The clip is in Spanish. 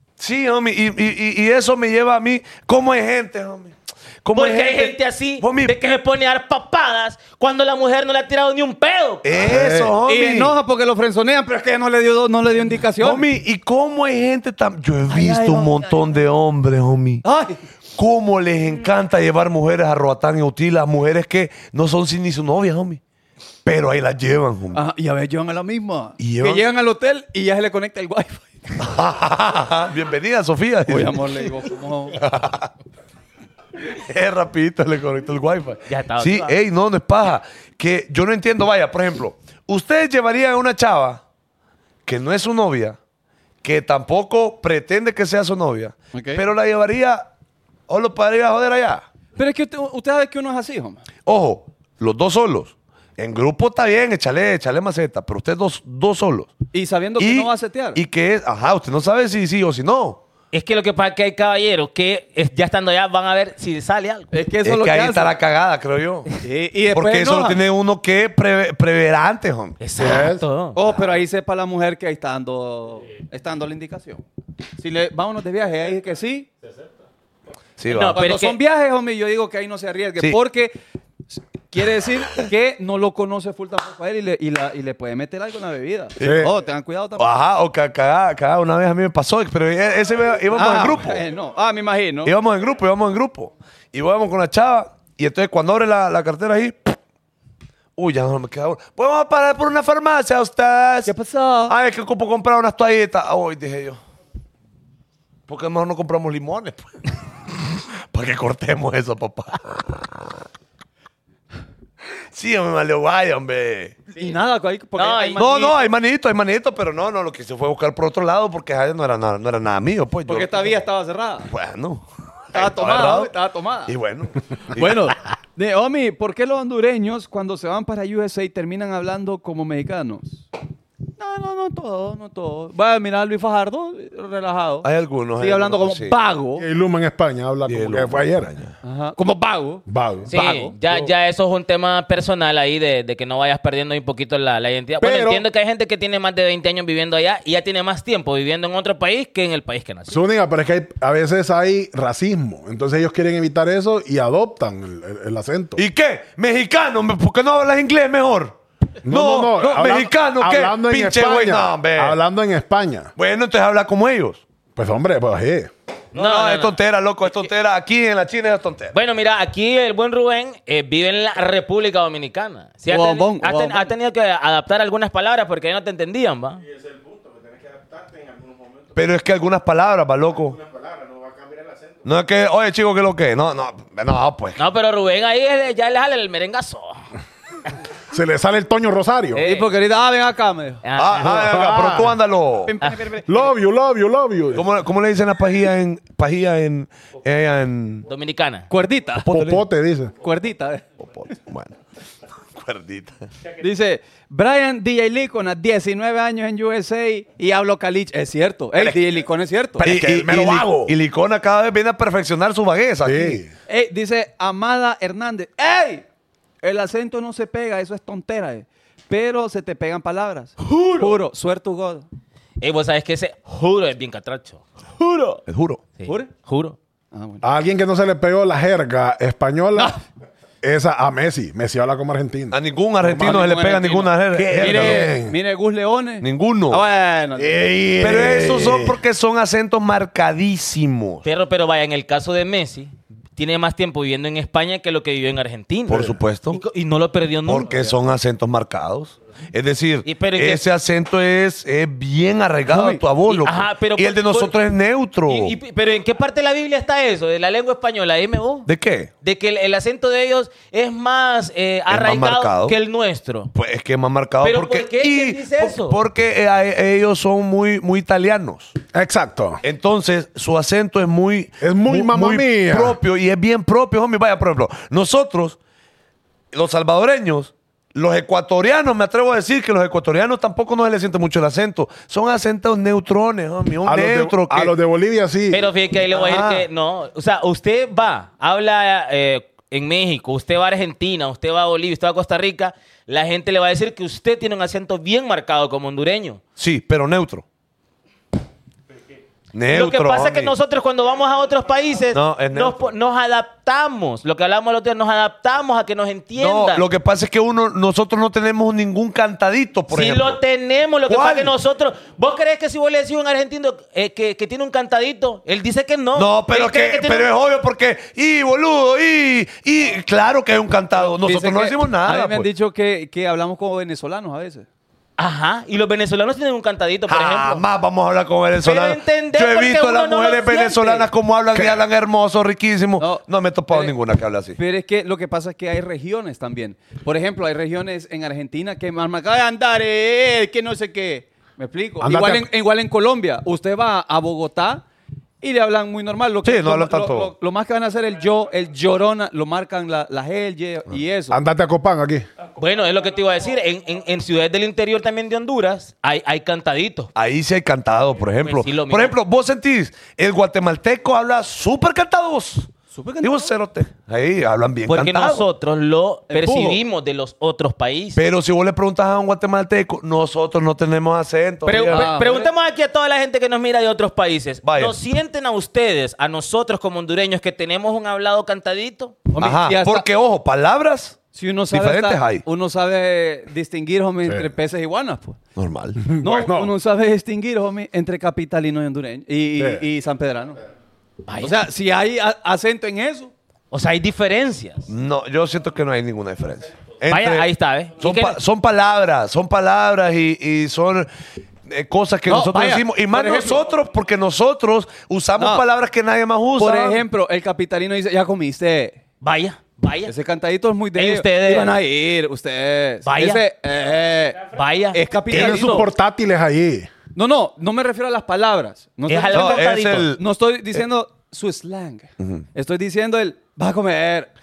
Sí, homie. Y, y- y- y eso me lleva a mí. ¿Cómo hay gente, homie? ¿Cómo este? Porque hay gente así Homie, de que se pone a dar papadas cuando la mujer no le ha tirado ni un pedo. Eh. Eso, Y homie. enoja porque lo frenzonean, pero es que no le dio, no le dio indicación. Homie, ¿y cómo hay gente tan...? Yo he visto un montón de hombres, homie. Ay. ¿Cómo les encanta llevar mujeres a Roatán y Utí? Las mujeres que no son sin ni su novia, homie. Pero ahí las llevan, homie. Ajá, y a veces llevan a la misma. Y llevan- Que llegan al hotel y ya se le conecta el wifi. Bienvenida, Sofía. Ah. Oye, amor, le digo, ¿cómo? Es rapidito, le conectó el wifi. Ya está. Sí, ey, no, no es paja. Que yo no entiendo, vaya, por ejemplo, ustedes llevarían a una chava que no es su novia, que tampoco pretende que sea su novia, Ok. pero la llevaría o lo podría joder allá. Pero es que usted, usted sabe que uno es así, hombre. Ojo, los dos solos. En grupo está bien, échale, échale maceta, pero ustedes dos, dos solos. Y sabiendo que no va a setear. Y que es, ajá, usted no sabe si sí o si no. Es que lo que pasa es que hay caballeros que es- ya estando allá van a ver si sale algo. es que eso es es lo que que, ahí hace. está la cagada, creo yo. Sí, y después Porque eso lo enoja. tiene uno que preve- prever antes, hombre. Exacto. Oh, pero ahí sepa la mujer que ahí está dando, está dando la indicación. Si le vámonos de viaje, ahí dice que sí. Sí, No, va. pero Cuando es que- son viajes, homie, yo digo que ahí no se arriesgue. Sí. Porque quiere decir que no lo conoce full tampoco a él y le, y la- y le puede meter algo en la bebida. Oh, tengan cuidado tampoco. Ajá, o ca- cagada, cagada. Una vez a mí me pasó, pero e- ese iba- íbamos Ah, en grupo. bueno. Ah, me imagino. Íbamos en grupo, íbamos en grupo. Y vamos con la chava. Y entonces cuando abre la, la cartera ahí, uy, ya no me queda una. Podemos parar por una farmacia, ustedes. ¿Qué pasó? Ay, es que ocupo comprar unas toallitas. Ah, Uy, dije yo. Porque mejor no compramos limones, pues. Para que cortemos eso, papá. sí, hombre, me guay, hombre. Y nada, ahí- porque No, hay y- No, maní- no, hay manito, hay manito, pero no, no, lo que se fue a buscar por otro lado porque ay, no era nada, no era nada mío, pues. porque yo- esta vía estaba cerrada. Bueno. Estaba tomada, errado. homie, estaba tomada. Y bueno. y- Bueno, de, Omi, ¿por qué los hondureños cuando se van para USA terminan hablando como mexicanos? No, no, no todo, no todo. Va a mirar a Luis Fajardo, relajado. Hay algunos, hay Sigue hablando algunos, como sí. vago. Y Luma en España habla Y como el que hombre fue ayer. extraña. Ajá, Como vago. Vago. Sí, Vago. ya, ya eso es un tema personal ahí de, de que no vayas perdiendo un poquito la, la identidad. bueno, Pero- entiendo que hay gente que tiene más de 20 años viviendo allá y ya tiene más tiempo viviendo en otro país que en el país que nació. Zúñiga, pero es que hay- a veces hay racismo. Entonces ellos quieren evitar eso y adoptan el, el- el acento. ¿Y qué? ¿Mexicano? me- ¿Por qué no hablas inglés mejor? No, no, habla- mexicano, ¿qué? hablando en Pinche España, güey, no, hombre. Hablando en España. Bueno, entonces habla como ellos. Pues hombre, pues eh. No, no, es tontera, loco, es tontera. Aquí en la China es tontera. Bueno, mira, aquí el buen Rubén eh, vive en la República Dominicana. Sí, ha, teni- Guabón, ha ten- guabón. ha tenido que adaptar algunas palabras porque ahí no te entendían, ¿va? Pero es que algunas palabras, va, loco. No es que, oye, chico, ¿qué es lo que? es? No, no, no, pues. No, pero Rubén ahí es- ya le jala el merengazo. Se le sale el Toño Rosario. Eh. Y porque ahorita, ah, ven acá, me dijo. Ah, Ah, ah, acá, pero tú ándalo. Love you, love you, love you. ¿Cómo, cómo le dicen a pajilla en. Pajilla en. eh, en- Dominicana. Cuerdita. Popote, dice. Cuerdita. eh. popote? Bueno. Cuerdita. Dice, Brian DJ Licona, 19 años en USA y hablo caliche. Es cierto. Ey, DJ Licona es cierto. Y, que y- me lo y Li- hago. y Licona cada vez viene a perfeccionar su vagueza. aquí. Sí. Ey, dice Amada Hernández. ¡Ey! El acento no se pega, eso es tontera. eh. Pero se te pegan palabras. Juro. Juro. Suerte to God. Eh, vos sabés que ese juro es bien catracho. Te juro. Sí. ¿Jure? Juro. Ah, bueno. A alguien que no se le pegó la jerga española, esa a Messi. Messi habla como argentino. A ningún argentino A se le ningún pega argentino. ninguna jerga. jerga, Mire, bien. mire, Gus Leones. no. Ninguno. Eh, Ah, bueno. Pero esos son porque son acentos marcadísimos. Pero, pero vaya, en el caso de Messi, tiene más tiempo viviendo en España que lo que vivió en Argentina. Por supuesto. Y, co- y no lo perdió nunca. Porque son acentos marcados. Es decir, Y pero ¿y qué? ese acento es, es bien arraigado Uy. a tu abuelo. pues. Y- ajá, pero y el de por- nosotros es neutro. Y- y- pero ¿en qué parte de la Biblia está eso? De la lengua española, dime vos. De, ¿De qué? que el, el acento de ellos es más eh, más arraigado marcado. que el nuestro. Pues es que es más marcado ¿Pero porque por qué? y- ¿Quién dice por- eso? porque eh, a- ellos son muy muy italianos. Exacto. Entonces, su acento es muy. Es muy mamá mía. propio y es bien propio, homie. Vaya, por ejemplo, nosotros, los salvadoreños, los ecuatorianos, me atrevo a decir que los ecuatorianos tampoco no se les siente mucho el acento. Son acentos neutrones, homie. Un A los, de, neutro a que- los de Bolivia sí. Pero fíjate que ahí le voy a Ajá. decir que no. O sea, usted va, habla eh, en México, usted va a Argentina, usted va a Bolivia, usted va a Costa Rica. La gente le va a decir que usted tiene un acento bien marcado como hondureño. Sí, pero neutro. Neutro, lo que pasa es que homie. nosotros cuando vamos a otros países No, es nos, neutro. po- nos adaptamos. Lo que hablamos el otro día, nos adaptamos a que nos entiendan. No, lo que pasa es que uno, nosotros no tenemos ningún cantadito, por si ejemplo. lo tenemos, lo que ¿Cuál? pasa es que nosotros. ¿Vos crees que si vos le decís a un argentino eh, que, que tiene un cantadito, él dice que no? No, pero, Él que, cree tiene pero es un- obvio porque, y boludo, y, y claro que es un cantado. Nosotros Dicen no que- decimos A mí nada. me han pues. dicho que, que hablamos como venezolanos a veces. Ajá, y los venezolanos tienen un cantadito, por ejemplo. Jamás vamos a hablar con venezolanos. Pero entender Yo he porque visto a uno las no lo mujeres siente. venezolanas como hablan y hablan hermoso, riquísimo. No, No, me he topado pero- ninguna que hable así. Pero es que lo que pasa es que hay regiones también. Por ejemplo, hay regiones en Argentina que más me acaba de andar, eh, que no sé qué. Me explico. Andate Igual a- en, igual en Colombia. Usted va a Bogotá y le hablan muy normal. Lo Sí, que, no lo- hablan lo, tanto. lo- lo más que van a hacer el yo, el llorona, lo marcan la- las L y- Ah. y eso. Andate a Copán aquí. Bueno, es lo que te iba a decir. En, en- en ciudades del interior también de Honduras hay, hay cantaditos. Ahí sí hay cantado, por ejemplo. Pues sí, lo por mismo. ejemplo, vos sentís, el guatemalteco habla súper cantados. Súper cantado. Digo, cerote. Ahí hablan bien Porque cantado. nosotros lo Empujo. percibimos de los otros países. Pero si vos le preguntas a un guatemalteco, nosotros no tenemos acento. Pre- mira. pre- Ah, preguntemos aquí a toda la gente que nos mira de otros países. Vaya. ¿Nos sienten a ustedes, a nosotros como hondureños, que tenemos un hablado cantadito? Homie, Ajá, y hasta- porque ojo, palabras si uno sabe, diferentes hasta- hay. uno sabe distinguir, homie, Sí. entre peces y iguanas. Pues. normal. No, Bueno. uno sabe distinguir, homie, entre capitalino y hondureño y, y, Sí. y sanpedrano. Vaya. O sea, si hay a- acento en eso. O sea, hay diferencias. No, yo siento que no hay ninguna diferencia. Vaya, ahí está, ¿eh? ¿ves? Son, ¿Y qué- pa- son palabras, son palabras y, y son eh, cosas que No, nosotros vaya, decimos. Y más por ejemplo- nosotros, porque nosotros usamos No. palabras que nadie más usa. Por ejemplo, el capitalino dice, ya comiste. Vaya, vaya, Ese cantadito es muy de Ey, ellos. ustedes. Y van a ir, ustedes. Vaya. Ese, eh, vaya. es Tienen sus capitalino. portátiles ahí. No, no, no me refiero a las palabras. No Es estoy, algo No, es cantadito. el- no estoy diciendo su slang. Estoy diciendo el, vas a comer.